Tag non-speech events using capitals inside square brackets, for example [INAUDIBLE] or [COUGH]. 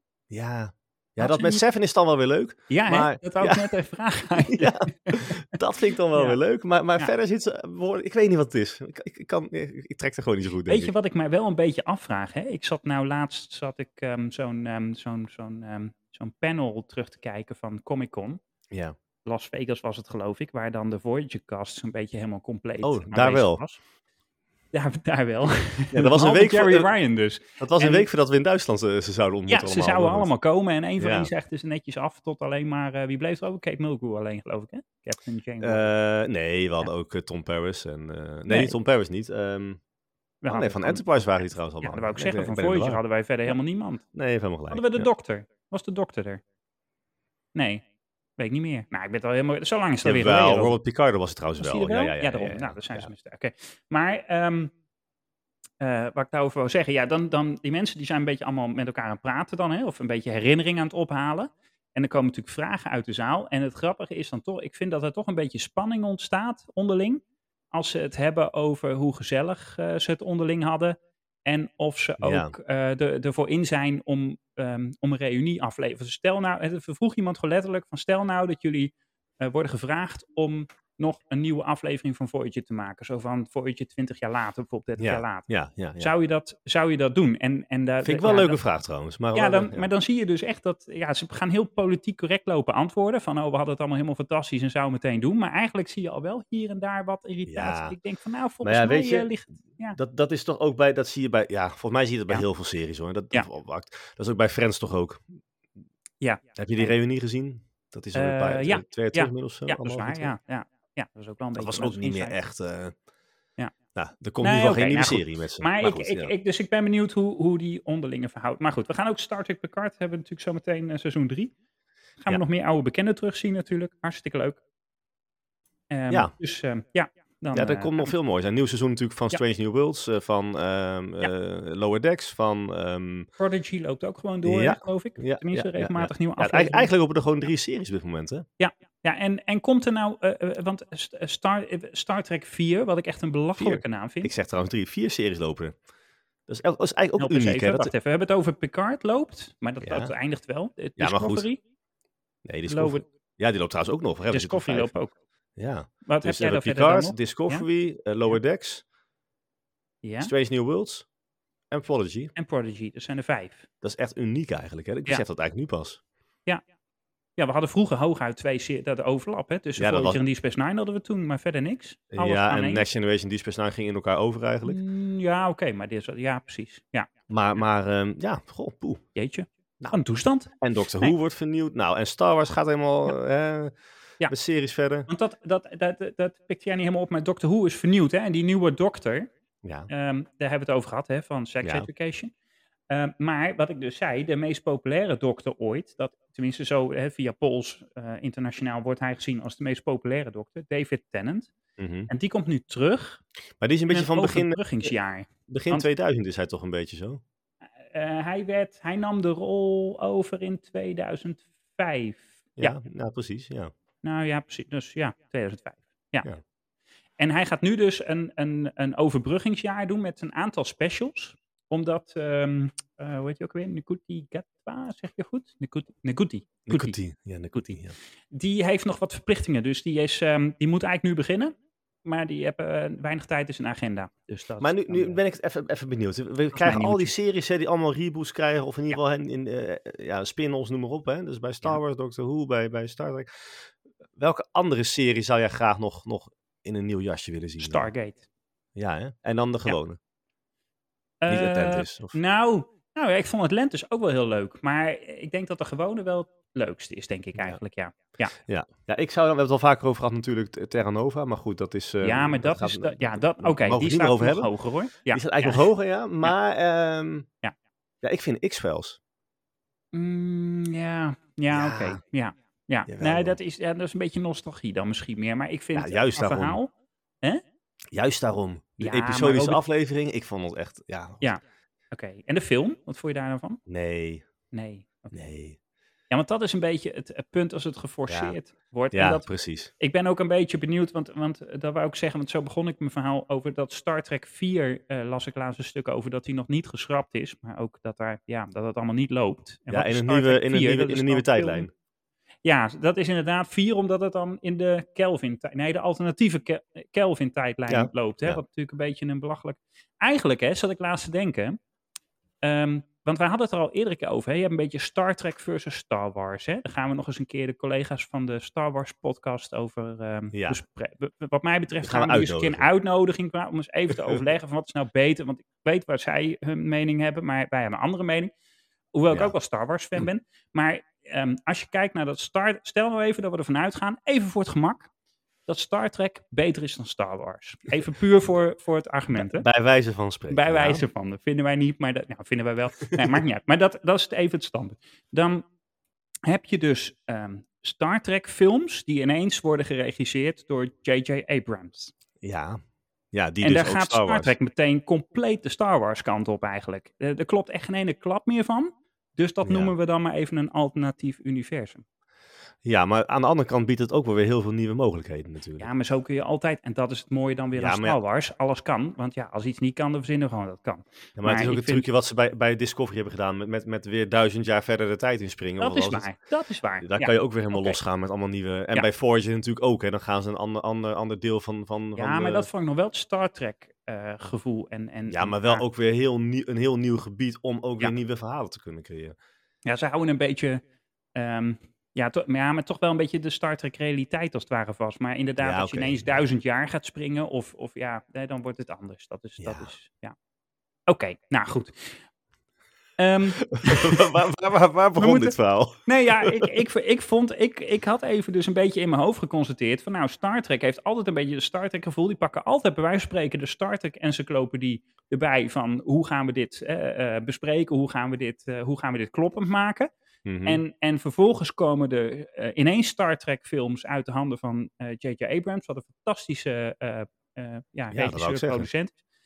Ja, Had dat ze met niet- Seven is dan wel weer leuk. [LAUGHS] Ja, hè, Maar- dat wou ik net even vragen. [LAUGHS] Ja, dat vind ik dan wel Ja. weer leuk. Maar, maar Ja. verder zit ze... behoorlijk- Ik weet niet wat het is. Ik, ik, ik kan, ik, ik trek er gewoon niet zo goed, denk Weet je ik. wat ik mij wel een beetje afvraag? Hè? Ik zat nou laatst zat ik ehm, zo'n ehm, zo'n zo'n ehm, zo'n panel terug te kijken van Comic Con. [LAUGHS] Ja. Las Vegas was het geloof ik, waar dan de Voyager cast een beetje helemaal compleet Oh, aanwezig daar wel. was. Daar, [LAUGHS] daar Ja, wel. dat was een Behalve week voor- Jerry Ryan dus. Dat was een En- week voordat we in Duitsland eh, ze zouden Ja, ontmoeten. ze zouden want- allemaal komen en één van Ja. hen zegt dus netjes af tot alleen maar, eh, wie bleef er over? Kate Mulgrew alleen geloof ik hè? Captain Jane. Eh, nee, we hadden ook eh, Tom Paris. En, eh, nee, Nee. Tom Paris niet. ehm, We oh, nee, hadden van gewoon- Enterprise waren die trouwens Ja, allemaal. dat wou ik Nee, zeggen, ik van ben in de Voyager war. hadden wij verder helemaal niemand. Nee, je hebt helemaal gelijk. Hadden we de ja. dokter? Was de dokter er? Nee, weet ik niet meer. Nou, ik ben het al helemaal... Zo lang is het Jawel, alweer geleden. Rob. Robert Picardo was het trouwens Was die wel. er wel? Ja, ja, ja, ja, daarom. ja, nou, dat zijn ja. ze misdaad. Oké. Maar ehm, eh, wat ik daarover wil zeggen, ja, dan, dan die mensen die zijn een beetje allemaal met elkaar aan het praten dan, hè, of een beetje herinnering aan het ophalen. En er komen natuurlijk vragen uit de zaal. En het grappige is dan toch, ik vind dat er toch een beetje spanning ontstaat onderling. Als ze het hebben over hoe gezellig eh, ze het onderling hadden. En of ze Ja. ook eh, er- ervoor in zijn om, ehm, om een reunie af te leveren. Dus Stel nou, het vroeg iemand gewoon letterlijk van stel nou dat jullie eh, worden gevraagd om nog een nieuwe aflevering van Voyager te maken. Zo van Voyager 20 jaar later, bijvoorbeeld 30 Ja, jaar later. Ja, ja, ja. Zou, je dat, zou je dat doen? En, en daar- Vind ik wel een ja, leuke dat- vraag trouwens. Maar, ja, wel- dan, maar dan zie je dus echt dat ja, ze gaan heel politiek correct lopen antwoorden. Van oh, we hadden het allemaal helemaal fantastisch en zouden meteen doen. Maar eigenlijk zie je al wel hier en daar wat irritatie. Ja. Ik denk van nou, volgens ja, mij weet je, eh, ligt ja. dat, dat is toch ook bij, dat zie je bij, ja, volgens mij zie je dat bij Ja. heel veel series hoor. Dat, Ja. dat, dat is ook bij Friends toch ook. Ja, Heb je die reunie gezien? Dat is al een Eh, paar, ja, twee, twee jaar ja, terug inmiddels. zo, ja, dat is anderhalf jaar waar. terug. Ja, ja, ja, dat is ook wel een Dat beetje was ook een niet meer insight. echt. eh, Ja. Nou, er komt Nee, in ieder geval oké, geen nieuwe nou goed. serie met ze. Maar, ik, goed, ik, ja. ik, dus ik ben benieuwd hoe, hoe die onderlinge verhoudt. Maar goed, we gaan ook Star Trek Picard hebben we natuurlijk zometeen meteen seizoen 3. Ja. Gaan we nog meer oude bekenden terugzien natuurlijk. Hartstikke leuk. Ehm, Ja. Dus ehm, ja, Dan, Ja, er eh, komt nog veel moois. Een nieuw seizoen natuurlijk van Ja. Strange New Worlds, eh, van ehm, eh, Lower Decks, van... ehm, Prodigy loopt ook gewoon door, Ja. geloof ik. Ja, Tenminste, ja, ja, regelmatig nieuwe ja, afleveringen. eigenlijk, eigenlijk lopen er gewoon drie series op dit moment, hè? Ja, en, en komt er nou, eh, eh, want S- eh, Star, eh, Star Trek 4, wat ik echt een belachelijke naam vind. Ik zeg trouwens drie, vier series lopen er. Dat is, el- dat is eigenlijk Help ook eens uniek, even, hè? Dat, wacht even, we hebben het over Picard loopt, maar dat, Ja. dat eindigt wel. Eh, maar goed, Discovery, nee, Discovery, Discovery, ja, die loopt trouwens ook nog. We hebben er Discovery vijf. loopt ook. Ja, Wat heb dus jij eh, daar verder dan nog? Picard, Discovery, eh, Lower Decks, Ja, Strange New Worlds en Prodigy. en Prodigy, dat zijn er vijf. Dat is echt uniek eigenlijk, hè? Ik Ja. besef dat eigenlijk nu pas. Ja, we hadden vroeger hooguit twee se- dat overlap, hè? Tussen Ja, dat Voyager en Deep Space Nine hadden we toen, maar verder niks. Alles ja, aan en één. Next Generation, Deep Space Nine ging in elkaar over eigenlijk. Mm, Ja, oké, maar dit is, ja, precies. Ja, Maar, maar ehm, ja, goh, poeh. jeetje. Nou, een toestand. En Doctor Nee. Who wordt vernieuwd. Nou, en Star Wars gaat helemaal eh, Ja. met series verder. Want dat, dat, dat, dat, dat pikte jij niet helemaal op, maar Doctor Who is vernieuwd. Hè? En die nieuwe dokter, Ja, ehm, daar hebben we het over gehad, hè, van Sex Ja. Education. Ehm, maar wat ik dus zei, de meest populaire dokter ooit, dat, tenminste zo hè, via Pols eh, internationaal wordt hij gezien als de meest populaire dokter, David Tennant. mhm. En die komt nu terug. maar die is een beetje met van begin, overbruggingsjaar. begin want- 2000 is hij toch een beetje zo? Eh, hij, werd, hij nam de rol over in 2005. Ja, Ja, nou precies, ja. Nou ja, precies. Dus ja, 2005. Ja. Ja. En hij gaat nu dus een, een, een overbruggingsjaar doen met een aantal specials. Omdat, ehm eh, hoe heet je ook weer? Nikuti Gatwa, zeg je goed? Nikuti. Nikuti. Nikuti. Nikuti. Ja, Nikuti, ja. Die heeft nog wat verplichtingen. Dus die, is, ehm, die moet eigenlijk nu beginnen. Maar die hebben eh, weinig tijd in zijn agenda. Dus dat, Maar nu, dan, nu eh, ben ik het even, even benieuwd. We mij krijgen niet al met die series hè, die allemaal reboots krijgen. Of in ieder geval hen in, eh, ja, spin-offs, noem maar op. Hè. Dus bij Star Ja. Wars, Doctor Who, bij, bij Star Trek. Welke andere serie zou jij graag nog, nog in een nieuw jasje willen zien? dan? Stargate. Ja, hè? En dan de gewone. Niet Eh, attent is. Of... Nou, nou ja, ik vond het dus ook wel heel leuk. Maar ik denk dat de gewone wel het leukste is, denk ik eigenlijk, ja. Ja. ja, ik zou dan, we hebben het al vaker over gehad natuurlijk, T- Terra Nova. Maar goed, dat is... eh, ja, maar dat, is. gaat- dat- ja, dat. Oké, mogen we die het niet staat meer nog over hebben. hoger hoor. Ja, Die staat eigenlijk ja. nog hoger, ja. Maar ehm, Ja. ja. ik vind X-Files. Mm, ja, ja, Ja. oké. Ja, ja. Jawel, nee, hoor. dat is, ja, dat is een beetje nostalgie dan misschien meer. Maar ik vind Ja, het juist een daarom. verhaal. Juist daarom. De Ja, maar episodische Robert- aflevering, ik vond het echt... Ja, Ja. Oké, en de film, wat vond je daar nou van? nee, Nee. oké. nee. Ja, want dat is een beetje het eh, punt als het geforceerd wordt. En Ja, dat, precies. ik ben ook een beetje benieuwd, want, want eh, dat wou ik zeggen, want zo begon ik mijn verhaal over dat Star Trek 4, eh, las ik laatst een stuk over, dat die nog niet geschrapt is, maar ook dat, daar, ja, dat het allemaal niet loopt. En Ja, wat in is een Star nieuwe, Trek in een 4? nieuwe, Dat in is een nieuwe dan film- tijdlijn. Ja, dat is inderdaad vier, omdat het dan in de Kelvin, tij- nee, de alternatieve Ke- Kelvin tijdlijn Ja, loopt. Hè? ja. Wat natuurlijk een beetje een belachelijk. Eigenlijk, hè, zat ik laatst te denken. ehm, want wij hadden het er al eerder een keer over. Hè? Je hebt een beetje Star Trek versus Star Wars. Hè? Daar gaan we nog eens een keer de collega's van de Star Wars podcast over ehm Ja. bespre- be- be- Wat mij betreft We gaan gaan we die eens een keer een uitnodigen. uitnodiging qua- om eens even [LAUGHS] te overleggen van wat is nou beter. Want ik weet waar zij hun mening hebben, maar wij hebben een andere mening. Hoewel ik Ja. ook wel Star Wars fan ben. Maar ehm, als je kijkt naar dat Star... Stel nou even dat we ervan uitgaan, even voor het gemak, dat Star Trek beter is dan Star Wars. Even puur voor, voor het argument, hè? Bij wijze van spreken. Bij ja. wijze van, dat vinden wij niet, maar dat nou, vinden wij wel. Nee, maakt niet uit. Maar dat, dat is het even het standpunt. Dan heb je dus ehm, Star Trek films die ineens worden geregisseerd door J.J. Abrams. Ja. Ja, die en dus daar ook gaat Star Star, Wars. Trek meteen compleet de Star Wars kant op eigenlijk. Eh, Er klopt echt geen ene klap meer van. Dus dat Ja. noemen we dan maar even een alternatief universum. Ja, maar aan de andere kant biedt het ook wel weer heel veel nieuwe mogelijkheden natuurlijk. Ja, maar zo kun je altijd, en dat is het mooie dan weer Ja, aan maar ja. Star Wars, alles kan. Want ja, als iets niet kan, dan verzinnen we gewoon dat kan. Ja, maar, maar het is ook ik het vind- trucje wat ze bij, bij Discovery hebben gedaan. Met, met, met weer duizend jaar verder de tijd inspringen. Dat want is als het- waar, dat is waar. Daar ja. kan je ook weer helemaal Oké. losgaan met allemaal nieuwe... En Ja. bij Voyager natuurlijk ook. Hè. Dan gaan ze een ander, ander, ander deel van... van Ja, van maar de- dat vond ik nog wel het Star Trek eh, gevoel. En, en, eh, ja, en- maar wel ook weer heel nieuw, een heel nieuw gebied om ook weer Ja. nieuwe verhalen te kunnen [LAUGHS] creëren. Ja, ze houden een beetje... ehm, ja, to- maar ja, maar toch wel een beetje de Star Trek realiteit als het ware vast. Maar inderdaad, Ja, als je oké. ineens duizend jaar gaat springen of, of ja, nee, dan wordt het anders. Dat is, Ja. dat is, ja. Oké, nou goed. Ehm, waar, waar, waar, waar begon moeten- dit verhaal? Nee, ja, ik, ik, ik vond, ik, ik had even dus een beetje in mijn hoofd geconstateerd van nou, Star Trek heeft altijd een beetje de Star Trek gevoel. Die pakken altijd bij wijze van spreken de Star Trek encyclopedie erbij van hoe gaan we dit eh, eh, bespreken, hoe gaan we dit, eh, hoe gaan we dit kloppend maken. Mhm. En, en vervolgens komen er eh, ineens Star Trek films uit de handen van eh, J.J. Abrams, wat een fantastische eh, eh ja, wou ik regisseur, zeggen. producent is.